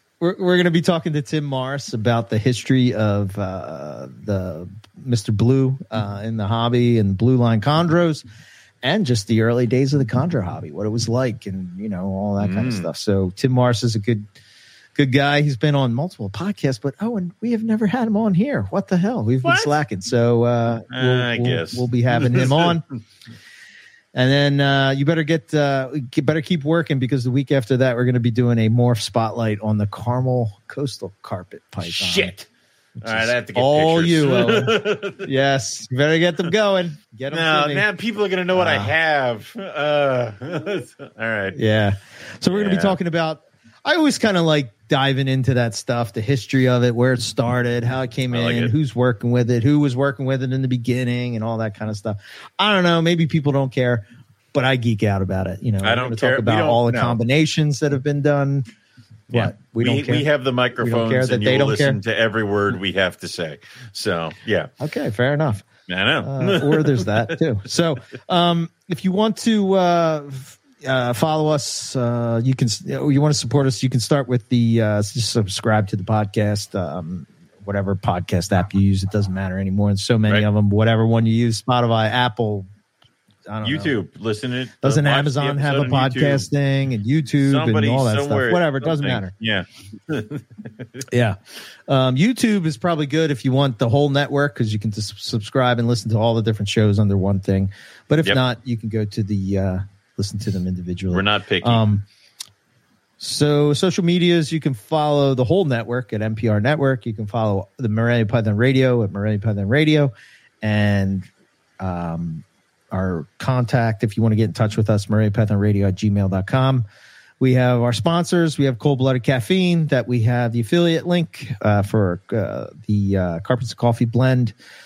we're, we're going to be talking to Tim Morris about the history of uh, the Mr. Blue uh, in the hobby and blue line chondros and just the early days of the chondro hobby, what it was like and, you know, all that kind of Mm. stuff. So Tim Morris is a good, good guy. He's been on multiple podcasts, but oh, and we have never had him on here. What the hell? We've been slacking. So uh, we'll, I we'll- guess. we'll be having him on. And then uh, you better get, uh, better keep working because the week after that we're going to be doing a morph spotlight on the Caramel coastal carpet python. Shit. All right, I have to get all pictures. you, Owen. yes, you better get them going. Get them. no, to me. now people are gonna know what I Ah. have. Uh, all right. Yeah. So we're going to be talking about. I always kind of like diving into that stuff, the history of it, where it started, how it came I like in, it. who's working with it, who was working with it in the beginning, and all that kind of stuff. I don't know. Maybe people don't care, but I geek out about it. You know, I don't care. Talk about all the no. combinations that have been done. Yeah. What we, don't care. we have the microphones care that and you they don't listen to every word we have to say. So yeah, okay, fair enough. I know. uh, or there's that too. So, um, if you want to uh, f- uh, follow us, uh, you can. You want to support us, you can start with the uh, just subscribe to the podcast. Um, whatever podcast app you use, it doesn't matter anymore. And so many Right. of them. Whatever one you use, Spotify, Apple. I don't know. YouTube, listen to it. Doesn't Amazon have a YouTube. podcast thing and YouTube Somebody and all that stuff? Whatever, it doesn't matter. Yeah, Yeah. Um, YouTube is probably good if you want the whole network because you can just subscribe and listen to all the different shows under one thing. But if Yep. not, you can go to the uh, listen to them individually. we're not picky. Um, so social medias, you can follow the whole network at MPR Network. You can follow the Morelia Python Radio at Morelia Python Radio, and um, our contact if you want to get in touch with us, Morelia Python Radio at gmail.com. We have our sponsors. We have Cold Blooded Caffeine that we have the affiliate link uh, for uh, the uh, Carpets Coffee blend.